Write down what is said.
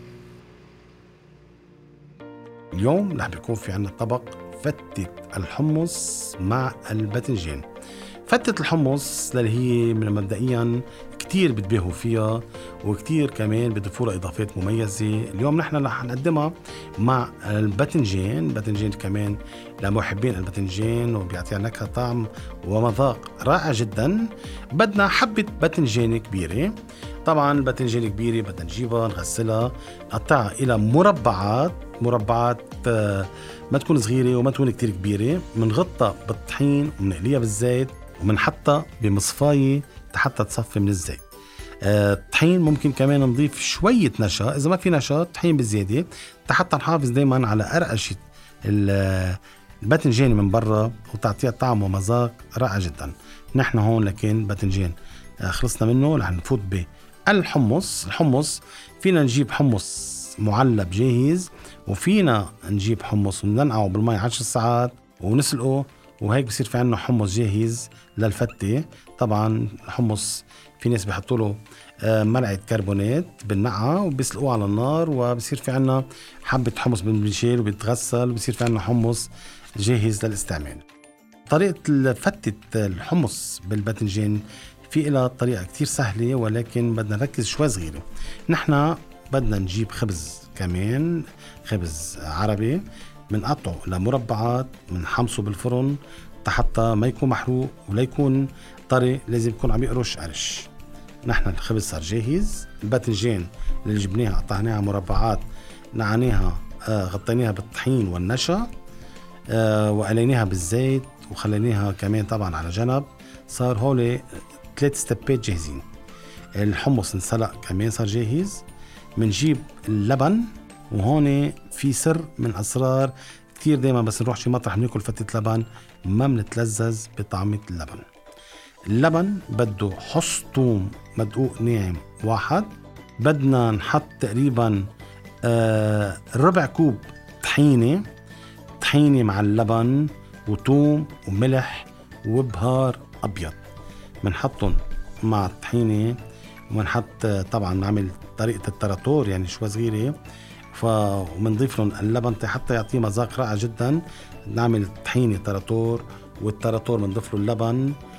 اليوم رح بيكون في عنا طبق فتة الحمص مع الباذنجان. فتة الحمص اللي هي مبدئيا كتير بتباهوا فيها وكتير كمان بضيفوا لها إضافات مميزة. اليوم نحن رح نقدمها مع الباذنجان. الباذنجان كمان لمحبين الباذنجان وبيعطيها نكهه طعم ومذاق رائع جدا. بدنا حبة باذنجان كبيرة. طبعا الباذنجان كبيرة بدنا نجيبها نغسلها نقطعها إلى مربعات. مربعات آه، ما تكون صغيرة وما تكون كتير كبيرة. بنغطها بالطحين وبنقليها بالزيت. وبنحطها بمصفايه حتى تصفي من الزيت. الطحين آه، ممكن كمان نضيف شوية نشا. إذا ما في نشا طحين بزيادة حتى نحافظ دايما على قرقشة الباذنجان من برا وتعطيها طعم ومذاق رائع جدا. نحن هون لكن باذنجان. آه، خلصنا منه. رح نفوت بالحمص. الحمص فينا نجيب حمص معلب جاهز وفينا نجيب حمص وننقعه بالمي 10 ساعات ونسلقه. وهيك بصير في عنا حمص جاهز للفتة. طبعا الحمص في ناس بيحطوا له آه، ملعقة كربونات بالنقعة وبيسلقوه على النار وبصير في عنا حبة حمص بنشيل وبيتغسل وبصير في عنا حمص جاهز للاستعمال. طريقة فتة الحمص بالباذنجان في لها طريقة كتير سهلة ولكن بدنا نركز شوي صغيرة. نحن بدنا نجيب خبز كمان خبز عربي. بنقطعه لمربعات بنحمصه بالفرن حتى ما يكون محروق ولا يكون طري لازم يكون عم يقرش قرش. نحن الخبز صار جاهز الباذنجان اللي جبناها قطعناها مربعات نعناها آه غطيناها بالطحين والنشا آه وقليناها بالزيت وخليناها كمان طبعا على جنب. صار هولي ثلاث ستبات جاهزين. الحمص انسلق كمان صار جاهز. بنجيب اللبن وهون في سر من اسرار كثير دائما بس نروح شي مطرح بناكل فتة لبن ما بنتلذذ بطعمة اللبن اللبن بده حص ثوم مدقوق ناعم واحد. بدنا نحط تقريبا آه ربع كوب طحينة. طحينة مع اللبن وثوم وملح وبهار أبيض. بنحطهم مع الطحينة. وبنحط طبعا نعمل طريقة التراتور يعني شوي صغيرة. فبنضيف لهم اللبن حتى يعطيه مذاق رائع جدا. نعمل طحينة تراتور والتراتور بنضيف له اللبن.